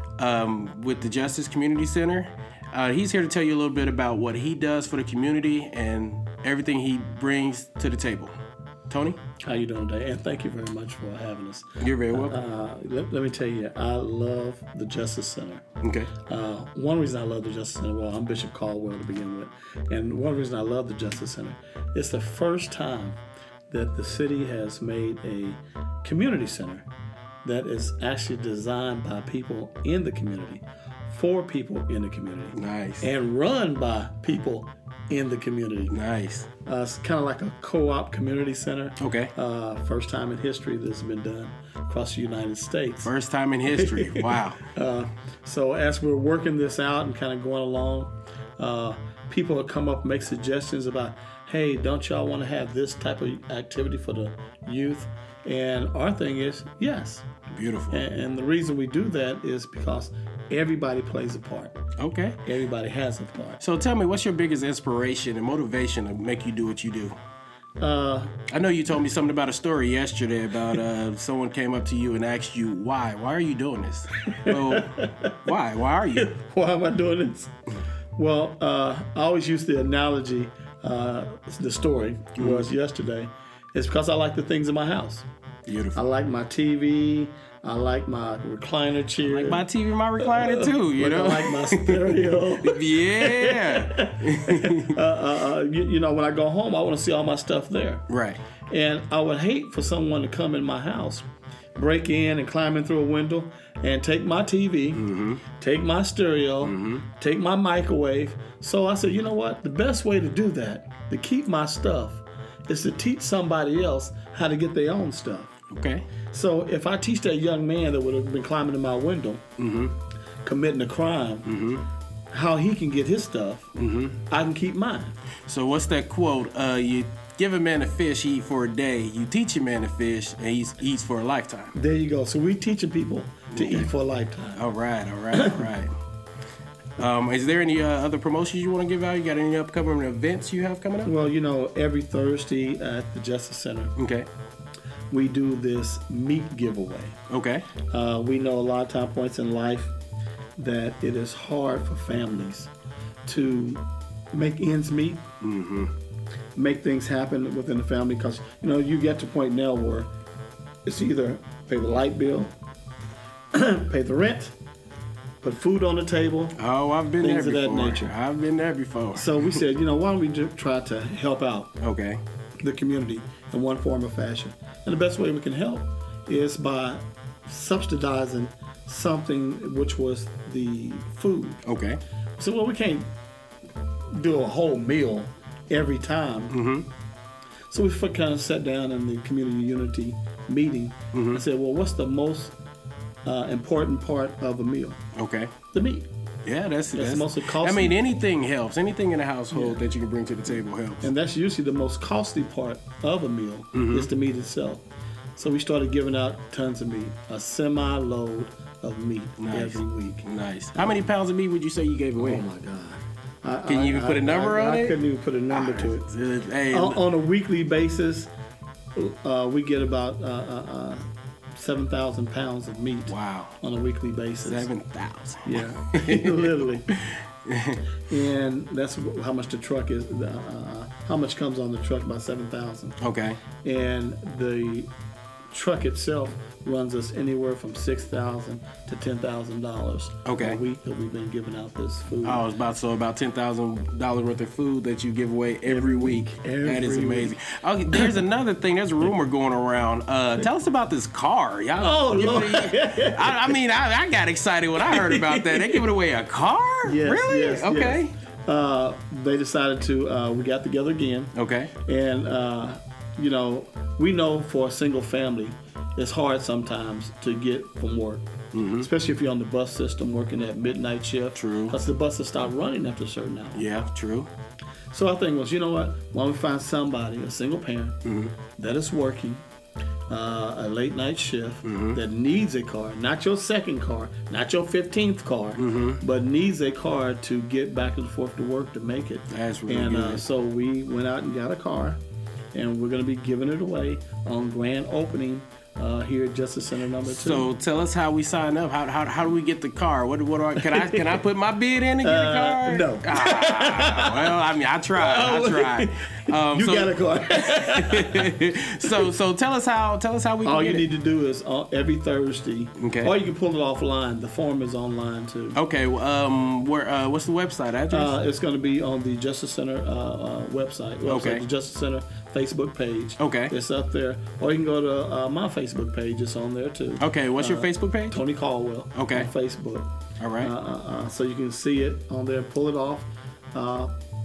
um, with the Justice Community Center. Uh, he's here to tell you a little bit about what he does for the community and everything he brings to the table. Tony, How you doing today? And thank you very much for having us. you're very welcome. Uh, let, let me tell you, I love the Justice Center. Okay. Uh, one reason I love the Justice Center, well, I'm Bishop Caldwell to begin with, and one reason I love the Justice Center, it's the first time that the city has made a community center that is actually designed by people in the community, for people in the community, Nice. and run by people in the community. Nice. Uh, it's kind of like a co-op community center. Okay. Uh, first time in history this has been done across the United States. First time in history. Wow. So as we're working this out and kind of going along, uh, people will come up and make suggestions about, hey, don't y'all want to have this type of activity for the youth? And our thing is, yes. Beautiful. And, and the reason we do that is because everybody plays a part. Okay. Everybody has a part. So tell me, what's your biggest inspiration and motivation to make you do what you do? Uh, I know you told me something about a story yesterday about uh, someone came up to you and asked you why. Why are you doing this? Well, why? Why are you? Why am I doing this? Well, uh, I always use the analogy, uh, the story Mm-hmm. was yesterday. It's because I like the things in my house. I Beautiful. like my TV. I like my recliner chair. My TV, my recliner too. You Like, know. I like my stereo. yeah. uh, you, you know, when I go home, I want to see all my stuff there. Right. And I would hate for someone to come in my house, break in and climb in through a window and take my TV, take my stereo, take my microwave. So I said, you know what? The best way to do that, to keep my stuff, is to teach somebody else how to get their own stuff. Okay. So if I teach that young man that would have been climbing in my window, committing a crime, how he can get his stuff, I can keep mine. So what's that quote? Uh, you give a man a fish, he eat for a day. You teach a man a fish, and he eats for a lifetime. There you go. So we teaching people to eat for a lifetime. All right. All right. All right. Um, is there any uh, other promotions you want to give out? You got any upcoming events you have coming up? Well, you know, every Thursday at the Justice Center, Okay. we do this meat giveaway. Okay. Uh, we know a lot of time points in life that it is hard for families to make ends meet, make things happen within the family because you know you get to a point now where it's either pay the light bill, pay the rent, put food on the table. Oh, I've been Things there of that before. nature. I've been there before. So we said, you know, why don't we ju- try to help out Okay. the community in one form or fashion. And the best way we can help is by subsidizing something which was the food. Okay. So, well, we can't do a whole meal every time. So we f- kind of sat down in the community unity meeting and said, well, what's the most uh, important part of a meal? Okay. The meat. Yeah, that's that's, mostly I costly. mean, anything helps. Anything in the household that you can bring to the table helps. And that's usually the most costly part of a meal Mm-hmm. is the meat itself. So we started giving out tons of meat, a semi load of meat Nice. every week. nice. How many pounds of meat would you say you gave away? Oh my God. I, Can you even put a number I, on I it? couldn't even put a number to it. Oh, Uh, hey, On, on a weekly basis, uh, we get about uh, uh, uh, 7,000 pounds of meat wow, on a weekly basis. seven thousand. Yeah, literally. and that's wh- how much the truck is, uh, uh, how much comes on the truck, about 7,000. Okay. and the truck itself runs us anywhere from six thousand to ten thousand dollars Okay. a week that we've been giving out this food. Oh, it's about so about ten thousand dollars worth of food that you give away every week. that is Every amazing. Okay, there's another thing. There's a rumor going around. Uh, tell us about this car, y'all. Oh, you- Lord. I, I mean, I, I got excited when I heard about that. They giving away a car? Yes, really? yes, okay. yes. Uh, they decided to. Uh, we got together again, Okay. and uh, you know, we know for a single family, it's hard sometimes to get from work. Especially if you're on the bus system working at midnight shift. Mm-hmm. True. Because the buses stop running after a certain hour. Yeah. True. So our thing was, you know what? Why don't we find somebody, a single parent, Mm-hmm. that is working uh, a late night shift Mm-hmm. that needs a car, not your second car, not your fifteenth car, Mm-hmm. but needs a car to get back and forth to work to make it. That's really and good. Uh, so we went out and got a car, and we're going to be giving it away on grand opening uh, here at Justice Center number two. So tell us how we sign up. How, how, how do we get the car? What what do I can I can I put my bid in and get a car? Uh, no. Oh. Ah, well, I mean, I tried. I tried. Um, you so, got a card. so so tell us how tell us how we can All get you it. need to do is uh, every Thursday, Okay. or you can pull it offline. The form is online too. Okay. well, Um. Where? Uh, what's the website address? Uh, it's going to be on the Justice Center uh, uh, website, website, Okay. the Justice Center Facebook page. Okay. it's up there, or you can go to uh, my Facebook page. It's on there too. okay. What's your uh, Facebook page? Tony Caldwell. Okay. on Facebook. All right. Uh, uh, uh, so you can see it on there. Pull it off, uh,